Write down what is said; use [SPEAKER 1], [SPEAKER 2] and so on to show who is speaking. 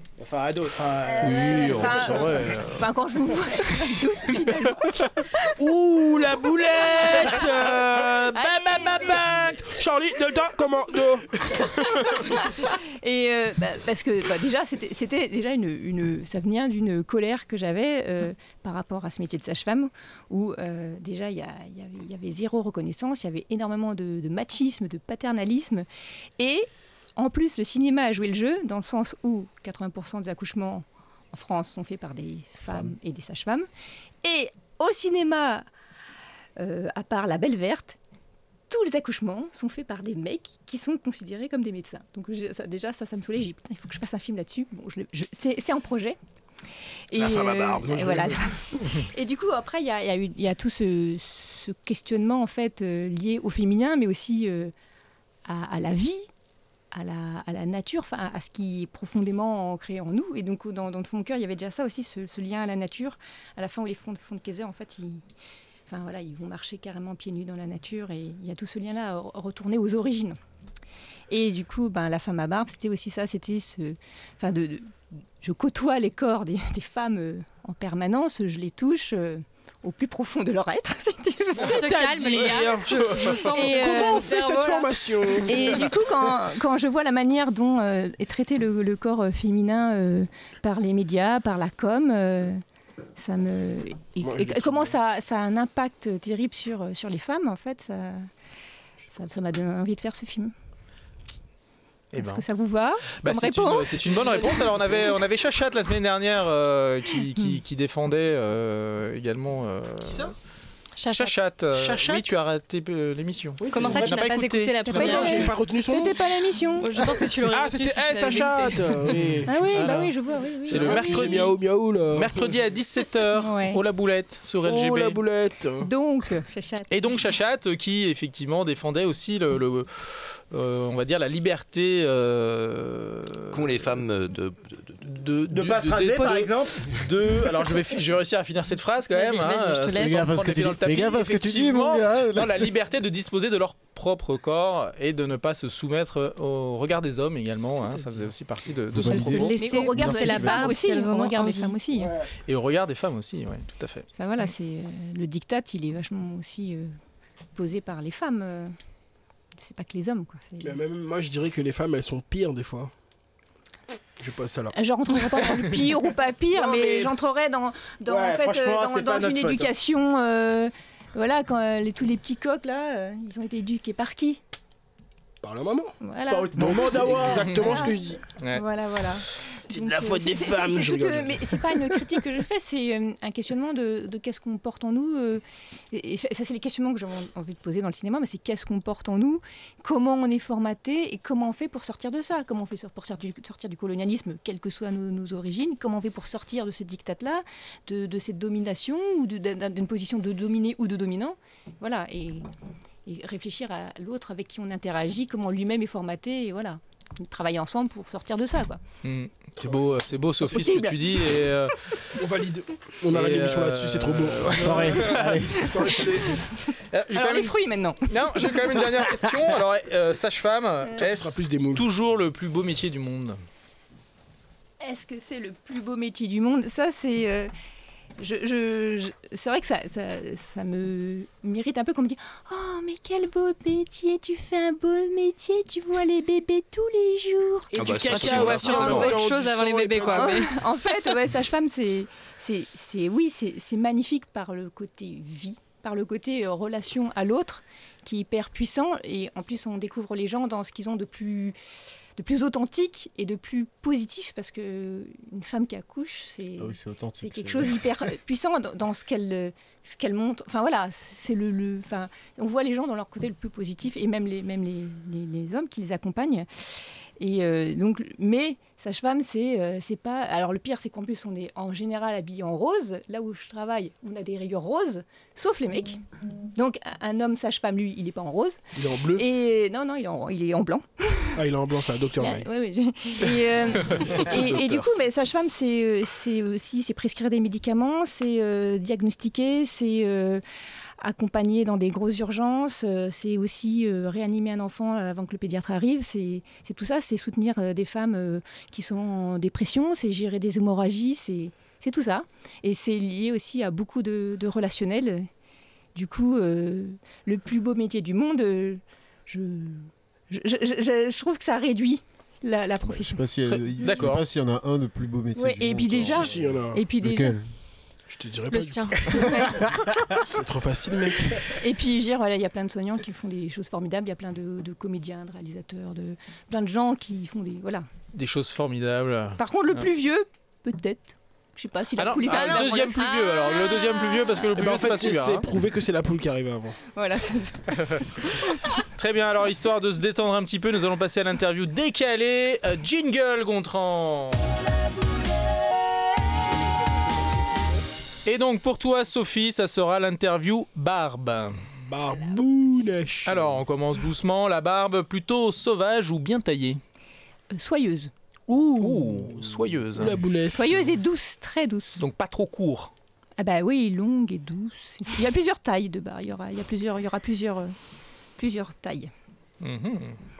[SPEAKER 1] Enfin, ado. Enfin,
[SPEAKER 2] Oui,
[SPEAKER 3] enfin, euh,
[SPEAKER 2] c'est vrai.
[SPEAKER 3] enfin, quand je vous vois, je doute finalement.
[SPEAKER 4] Ouh, la boulette euh, Bam, bam, bam, bam Charlie, Delta, commando
[SPEAKER 3] Et euh, bah, parce que bah, déjà, c'était- c'était déjà une, une- ça venait d'une colère que j'avais euh, par rapport à ce métier de sage-femme, où euh, déjà il y, a- il y avait- il y avait zéro reconnaissance, il y avait énormément de, de machisme, de paternalisme, et en plus le cinéma a joué le jeu dans le sens où 80% des accouchements en France sont faits par des femmes et des sages-femmes, et au cinéma, euh, à part La Belle Verte, tous les accouchements sont faits par des mecs qui sont considérés comme des médecins. Donc j'ai- ça- déjà, ça, ça me soulège. J'ai dit, Putain, Il faut que je fasse un film là-dessus. Bon, je le- je- c'est c'est en projet. Et,
[SPEAKER 5] femme à
[SPEAKER 3] euh,
[SPEAKER 5] barbe.
[SPEAKER 3] et voilà. et du coup, après, il y a, il y a eu- il y a tout ce, ce questionnement en fait euh, lié au féminin, mais aussi euh, à, à la vie, à la, à la nature, enfin, à- à ce qui est profondément ancré en nous. Et donc, dans, dans mon cœur, il y avait déjà ça aussi, ce, ce lien à la nature. À la fin, où les fonds, fonds de Kaiser, en fait, ils, Enfin voilà, ils vont marcher carrément pieds nus dans la nature et il y a tout ce lien-là à re- retourner aux origines. Et du coup, ben, la femme à barbe, c'était aussi ça, c'était ce... Enfin, de, de- je côtoie les corps des, des femmes euh, en permanence, je les touche euh, au plus profond de leur être. C'était
[SPEAKER 6] On
[SPEAKER 3] ça.
[SPEAKER 6] se calme, les gars. Je sens
[SPEAKER 3] Et,
[SPEAKER 6] mon-
[SPEAKER 3] euh,
[SPEAKER 4] Comment
[SPEAKER 6] mon
[SPEAKER 4] on fait
[SPEAKER 6] cerveau,
[SPEAKER 4] cette
[SPEAKER 6] là.
[SPEAKER 4] formation
[SPEAKER 3] Et du coup, quand, quand je vois la manière dont euh, est traité le, le corps euh, féminin euh, par les médias, par la com, euh, ça me. Et,
[SPEAKER 4] Moi,
[SPEAKER 3] et
[SPEAKER 4] je le
[SPEAKER 3] comment
[SPEAKER 4] trouve
[SPEAKER 3] ça, ça a un impact terrible sur, euh, sur les femmes, en fait, ça. ça- ça m'a donné envie de faire ce film.
[SPEAKER 2] Eh
[SPEAKER 3] Est-ce
[SPEAKER 2] ben.
[SPEAKER 3] que ça vous va
[SPEAKER 2] Bah,
[SPEAKER 3] Comme
[SPEAKER 2] c'est
[SPEAKER 3] réponse.
[SPEAKER 2] une, c'est une bonne réponse. Alors on avait on avait Chachat la semaine dernière euh, qui, qui, qui défendait euh, également. euh,
[SPEAKER 6] Chacha,
[SPEAKER 2] Chachat. euh,
[SPEAKER 4] Chachat
[SPEAKER 2] Oui, tu as raté euh, l'émission.
[SPEAKER 6] Comment ça,
[SPEAKER 2] On
[SPEAKER 6] tu n'as pas écouté, la
[SPEAKER 3] T'as
[SPEAKER 6] première
[SPEAKER 3] pas
[SPEAKER 4] J'ai pas retenu son nom.
[SPEAKER 3] C'était pas la mission
[SPEAKER 6] Je pense que tu l'aurais
[SPEAKER 4] Ah,
[SPEAKER 6] retenu
[SPEAKER 4] c'était
[SPEAKER 6] si tu
[SPEAKER 4] Eh,
[SPEAKER 6] l'avais
[SPEAKER 4] ça chatte
[SPEAKER 6] écouté.
[SPEAKER 4] Oui.
[SPEAKER 3] Ah oui,
[SPEAKER 2] Voilà.
[SPEAKER 3] bah oui, je vois, oui, oui.
[SPEAKER 2] C'est le
[SPEAKER 3] Ah oui.
[SPEAKER 2] mercredi.
[SPEAKER 4] Miaou, miaou, là.
[SPEAKER 2] Mercredi à 17h,
[SPEAKER 3] Ouais.
[SPEAKER 2] oh la boulette sur LGB.
[SPEAKER 4] Oh, la boulette
[SPEAKER 3] Donc, chachate.
[SPEAKER 2] Et donc Chachat euh, qui effectivement défendait aussi le, le, euh, on va dire la liberté euh,
[SPEAKER 5] Qu'ont les femmes euh, de. de- de-
[SPEAKER 2] de,
[SPEAKER 1] De
[SPEAKER 2] du-
[SPEAKER 1] pas se
[SPEAKER 2] de-
[SPEAKER 1] raser,
[SPEAKER 2] de-
[SPEAKER 1] par exemple
[SPEAKER 2] de- alors je vais fi- je vais réussir à finir cette phrase quand
[SPEAKER 6] Vas-y,
[SPEAKER 2] même
[SPEAKER 6] vas-y, je te
[SPEAKER 2] euh,
[SPEAKER 6] laisse.
[SPEAKER 2] sans
[SPEAKER 7] Fais gaffe à ce
[SPEAKER 2] prendre
[SPEAKER 7] que tu
[SPEAKER 2] le pied
[SPEAKER 7] dis.
[SPEAKER 2] dans le
[SPEAKER 7] Fais
[SPEAKER 2] tapis.
[SPEAKER 7] gaffe à ce que tu dis, mon gars.
[SPEAKER 2] Non, la liberté de disposer de leur propre corps et de ne pas se soumettre au regard des hommes également. hein, ça faisait aussi partie de, de son
[SPEAKER 7] Bonne idée.
[SPEAKER 2] propos.
[SPEAKER 6] Laisser
[SPEAKER 3] Mais on regarde
[SPEAKER 6] pousser
[SPEAKER 3] les
[SPEAKER 6] la
[SPEAKER 3] femmes
[SPEAKER 6] barbe si
[SPEAKER 3] aussi,
[SPEAKER 6] elles en
[SPEAKER 3] on
[SPEAKER 6] ont
[SPEAKER 3] regarde les
[SPEAKER 6] envie.
[SPEAKER 3] femmes aussi.
[SPEAKER 2] Et au regard des femmes aussi, ouais, tout à fait.
[SPEAKER 3] Enfin voilà, c'est euh, le diktat, il est vachement aussi euh, posé par les femmes. euh. c'est pas que les hommes, quoi. C'est-
[SPEAKER 4] Mais même moi, je dirais que les femmes, elles sont pires des fois. Je passe ça là.
[SPEAKER 3] Je rentrerai pas dans le pire ou pas pire,
[SPEAKER 1] Non,
[SPEAKER 3] mais,
[SPEAKER 1] mais-
[SPEAKER 3] j'entrerai dans, dans,
[SPEAKER 1] Ouais,
[SPEAKER 3] en fait,
[SPEAKER 1] franchement,
[SPEAKER 3] euh,
[SPEAKER 1] c'est
[SPEAKER 3] dans,
[SPEAKER 1] pas
[SPEAKER 3] dans une
[SPEAKER 1] notre faute, hein.
[SPEAKER 3] éducation. euh, voilà, quand euh, les- tous les petits coqs, là, euh, ils ont été éduqués par qui
[SPEAKER 4] Par la maman.
[SPEAKER 3] Voilà.
[SPEAKER 1] Pas autrement,
[SPEAKER 4] c'est
[SPEAKER 1] Mandawa.
[SPEAKER 4] exactement
[SPEAKER 3] Voilà.
[SPEAKER 4] ce que je dis.
[SPEAKER 2] Ouais.
[SPEAKER 3] Voilà, voilà.
[SPEAKER 4] C'est de la
[SPEAKER 3] Donc,
[SPEAKER 4] faute
[SPEAKER 3] euh,
[SPEAKER 4] des
[SPEAKER 3] c'est- c'est-
[SPEAKER 4] femmes,
[SPEAKER 3] c'est
[SPEAKER 4] je
[SPEAKER 3] tout,
[SPEAKER 4] rigole.
[SPEAKER 3] euh, Mais c'est pas une critique que je fais, c'est euh, un questionnement de, de qu'est-ce qu'on porte en nous. euh, et, et ça, c'est les questionnements que j'ai envie de poser dans le cinéma, mais c'est qu'est-ce qu'on porte en nous, comment on est formaté et comment on fait pour sortir de ça, comment on fait sur- pour sortir du, sortir du colonialisme, quelles que soient nos, nos origines, comment on fait pour sortir de ces dictates-là, de, de cette domination ou de- d'un- d'une position de dominé ou de dominant. Voilà, et, et réfléchir à l'autre avec qui on interagit, comment lui-même est formaté, et voilà. Travailler ensemble pour sortir de ça, quoi.
[SPEAKER 2] Hmm. C'est beau, euh, c'est beau, Sophie, ce que
[SPEAKER 3] possible.
[SPEAKER 2] tu dis. Et, euh,
[SPEAKER 4] On valide. On arrête
[SPEAKER 2] et,
[SPEAKER 4] l'émission
[SPEAKER 2] euh,
[SPEAKER 4] là-dessus, c'est trop beau.
[SPEAKER 2] Forêt, allez. Euh, j'ai quand
[SPEAKER 3] Alors
[SPEAKER 2] même
[SPEAKER 3] les fruits maintenant.
[SPEAKER 2] Non, j'ai quand même une dernière question. Alors, euh, sage-femme,
[SPEAKER 4] sera
[SPEAKER 2] est-ce
[SPEAKER 4] plus des moules.
[SPEAKER 2] toujours le plus beau métier du monde
[SPEAKER 3] Est-ce que c'est le plus beau métier du monde Ça, c'est. euh, je, je- je- c'est vrai que ça, ça, ça me m'irrite un peu qu'on me dit Oh, mais quel beau métier Tu fais un beau métier, tu vois les bébés tous les jours.
[SPEAKER 4] Et
[SPEAKER 5] Ah
[SPEAKER 4] du
[SPEAKER 5] bah, ça,
[SPEAKER 4] caca
[SPEAKER 5] c'est
[SPEAKER 4] au
[SPEAKER 5] vrai,
[SPEAKER 4] assiettes
[SPEAKER 5] forcément.
[SPEAKER 4] en
[SPEAKER 6] Autre
[SPEAKER 4] temps,
[SPEAKER 6] chose
[SPEAKER 4] du
[SPEAKER 6] avant les
[SPEAKER 4] sang et
[SPEAKER 6] bébés,
[SPEAKER 4] plein
[SPEAKER 6] quoi.
[SPEAKER 4] de-
[SPEAKER 6] mais-
[SPEAKER 3] en fait, ouais, sage-femme, c'est, c'est, c'est, oui, c'est, c'est magnifique par le côté vie, par le côté euh, relation à l'autre, qui est hyper puissant. Et en plus, on découvre les gens dans ce qu'ils ont de plus, de plus authentique et de plus positif, parce que une femme qui accouche, c'est,
[SPEAKER 7] Ah oui, c'est
[SPEAKER 3] c'est
[SPEAKER 7] authentique.
[SPEAKER 3] quelque
[SPEAKER 7] c'est-
[SPEAKER 3] chose d'hyper euh, puissant dans, dans ce qu'elle, euh, ce qu'elle montre. Enfin voilà, c'est le, le- enfin, on voit les gens dans leur côté le plus positif et même les, même les, les- les hommes qui les accompagnent. Et euh, donc, mais sage-femme, c'est, euh, c'est pas. Alors le pire, c'est qu'en plus on est en général habillé en rose. Là où je travaille, on a des rayures roses, sauf les mecs. Donc un homme sage-femme, lui, il n'est pas en rose.
[SPEAKER 4] Il est en bleu.
[SPEAKER 3] Et non, non, il est en, il est en blanc.
[SPEAKER 4] Ah, il est en blanc, c'est un docteur.
[SPEAKER 3] Ah, ouais, ouais, j'ai- Et, euh, et- et du
[SPEAKER 4] docteurs.
[SPEAKER 3] coup, mais sage-femme, c'est euh, c'est aussi c'est prescrire des médicaments, c'est euh, diagnostiquer, c'est euh, accompagner dans des grosses urgences, euh, c'est aussi euh, réanimer un enfant avant que le pédiatre arrive. C'est c'est tout ça, c'est soutenir euh, des femmes euh, qui sont en dépression, c'est gérer des hémorragies, c'est c'est tout ça. Et c'est lié aussi à beaucoup de, de relationnels. Du coup, euh, le plus beau métier du monde, euh, je, je, je- je- je trouve que ça réduit la, la
[SPEAKER 7] Je sais
[SPEAKER 3] profession.
[SPEAKER 7] pas si
[SPEAKER 2] Très-
[SPEAKER 7] il- je sais
[SPEAKER 2] d'accord.
[SPEAKER 7] pas s'il y en a un de plus beau métier.
[SPEAKER 3] Ouais,
[SPEAKER 7] du
[SPEAKER 3] et
[SPEAKER 7] monde,
[SPEAKER 3] puis
[SPEAKER 7] quoi.
[SPEAKER 3] déjà-
[SPEAKER 4] Si, si, il y en a.
[SPEAKER 3] Et puis déjà,
[SPEAKER 7] Lequel
[SPEAKER 4] Je te dirais pas.
[SPEAKER 6] Le sien.
[SPEAKER 4] C'est trop facile, mec. Eh ben,
[SPEAKER 3] et puis je veux dire, voilà, il y a plein de soignants qui font des choses formidables, il y a plein de, de comédiens, de réalisateurs, de plein de gens qui font des voilà.
[SPEAKER 2] Des choses formidables.
[SPEAKER 3] Par contre, le
[SPEAKER 2] Ah.
[SPEAKER 3] plus vieux, peut-être, je sais pas s'il a
[SPEAKER 2] Alors,
[SPEAKER 3] coulé
[SPEAKER 2] ah,
[SPEAKER 3] par
[SPEAKER 2] le
[SPEAKER 3] le
[SPEAKER 2] deuxième plus vieux, alors le deuxième plus vieux, parce que le
[SPEAKER 4] Eh
[SPEAKER 2] plus
[SPEAKER 4] ben,
[SPEAKER 2] vieux,
[SPEAKER 4] en
[SPEAKER 2] c'est
[SPEAKER 4] fait,
[SPEAKER 2] pas
[SPEAKER 4] c'est
[SPEAKER 2] celui-là. hein.
[SPEAKER 4] prouvé que c'est la poule qui arrivait avant.
[SPEAKER 3] Voilà, c'est ça.
[SPEAKER 2] Très bien, alors histoire de se détendre un petit peu, nous allons passer à l'interview décalée. Euh, jingle, Gontran Et donc pour toi, Sophie, ça sera l'interview barbe.
[SPEAKER 4] Barbounèche.
[SPEAKER 2] Alors on commence doucement, la barbe plutôt sauvage ou bien taillée
[SPEAKER 3] Euh, soyeuse.
[SPEAKER 2] Ouh, soyeuse.
[SPEAKER 4] Ou la boulette.
[SPEAKER 3] Soyeuse et douce, très douce.
[SPEAKER 2] Hein. Donc pas trop court.
[SPEAKER 3] Ah bah oui, longue et douce. Il y a plusieurs tailles de barbe, il y aura, il y a plusieurs, il y aura plusieurs, euh, plusieurs tailles.
[SPEAKER 2] Mhm.